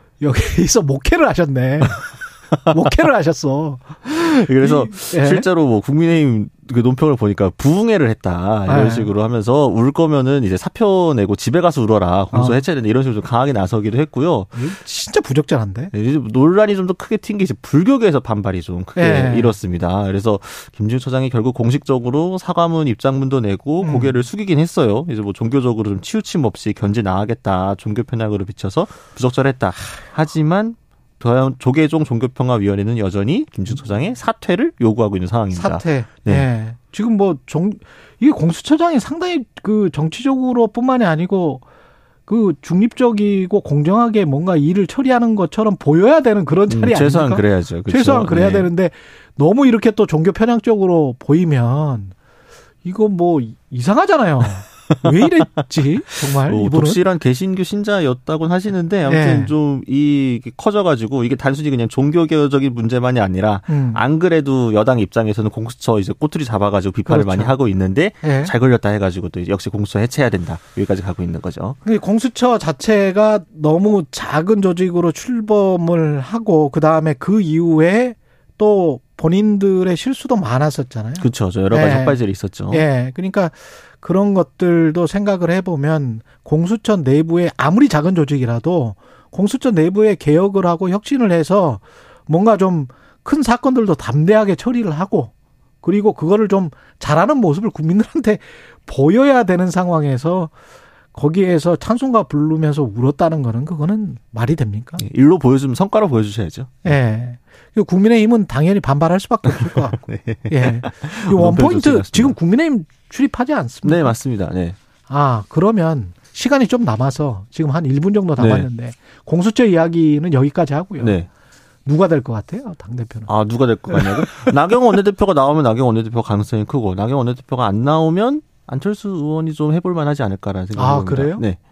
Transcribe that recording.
여기서 목회를 하셨네. 목회를 하셨어. 그래서 이, 예. 실제로 뭐 국민의힘 그 논평을 보니까 부흥회를 했다 이런 예. 식으로 하면서 울 거면은 이제 사표 내고 집에 가서 울어라 공소 어. 해체된다 이런 식으로 좀 강하게 나서기도 했고요. 진짜 부적절한데. 네, 이제 논란이 좀 더 크게 튄 게 이제 불교계에서 반발이 좀 크게 예. 일었습니다. 그래서 김준 처장이 결국 공식적으로 사과문 입장문도 내고 음. 고개를 숙이긴 했어요. 이제 뭐 종교적으로 좀 치우침 없이 견제 나가겠다 종교 편향으로 비춰서 부적절했다. 하지만 조계종 종교평화위원회는 여전히 김준 처장의 사퇴를 요구하고 있는 상황입니다. 사퇴. 네. 네. 지금 뭐 정, 이게 공수처장이 상당히 그 정치적으로뿐만이 아니고 그 중립적이고 공정하게 뭔가 일을 처리하는 것처럼 보여야 되는 그런 음, 자리 음, 최소한 아닙니까? 그래야죠. 그렇죠? 최소한 그래야 네. 되는데 너무 이렇게 또 종교 편향적으로 보이면 이거 뭐 이상하잖아요. 왜 이랬지? 정말 뭐, 이분은 독실한 개신교 신자였다고 하시는데 아무튼 네. 좀이 커져가지고 이게 단순히 그냥 종교개혁적인 문제만이 아니라 음. 안 그래도 여당 입장에서는 공수처 이제 꼬투리 잡아가지고 비판을 그렇죠. 많이 하고 있는데 네. 잘 걸렸다 해가지고 또 역시 공수처 해체해야 된다 여기까지 가고 있는 거죠. 공수처 자체가 너무 작은 조직으로 출범을 하고 그 다음에 그 이후에 또 본인들의 실수도 많았었잖아요. 그렇죠. 여러 가지 네. 헛발질이 있었죠. 예. 그러니까 그런 것들도 생각을 해보면 공수처 내부에 아무리 작은 조직이라도 공수처 내부에 개혁을 하고 혁신을 해서 뭔가 좀 큰 사건들도 담대하게 처리를 하고 그리고 그거를 좀 잘하는 모습을 국민들한테 보여야 되는 상황에서 거기에서 찬송가 부르면서 울었다는 거는 그거는 말이 됩니까? 예, 일로 보여주면 성과로 보여주셔야죠. 예. 네. 국민의힘은 당연히 반발할 수밖에 없을 것 같고. 네. 예. 원포인트 지금 국민의힘 출입하지 않습니다. 네, 맞습니다. 네. 아, 그러면 시간이 좀 남아서 지금 한 1분 정도 남았는데 네. 공수처 이야기는 여기까지 하고요. 네. 누가 될 것 같아요, 당대표는? 아, 누가 될 것 같냐고? 나경원 원내대표가 나오면 나경원 원내대표 가능성이 크고, 나경원 원내대표가 안 나오면 안철수 의원이 좀 해볼 만하지 않을까라는 생각이 듭니다. 아, 그래요? 네.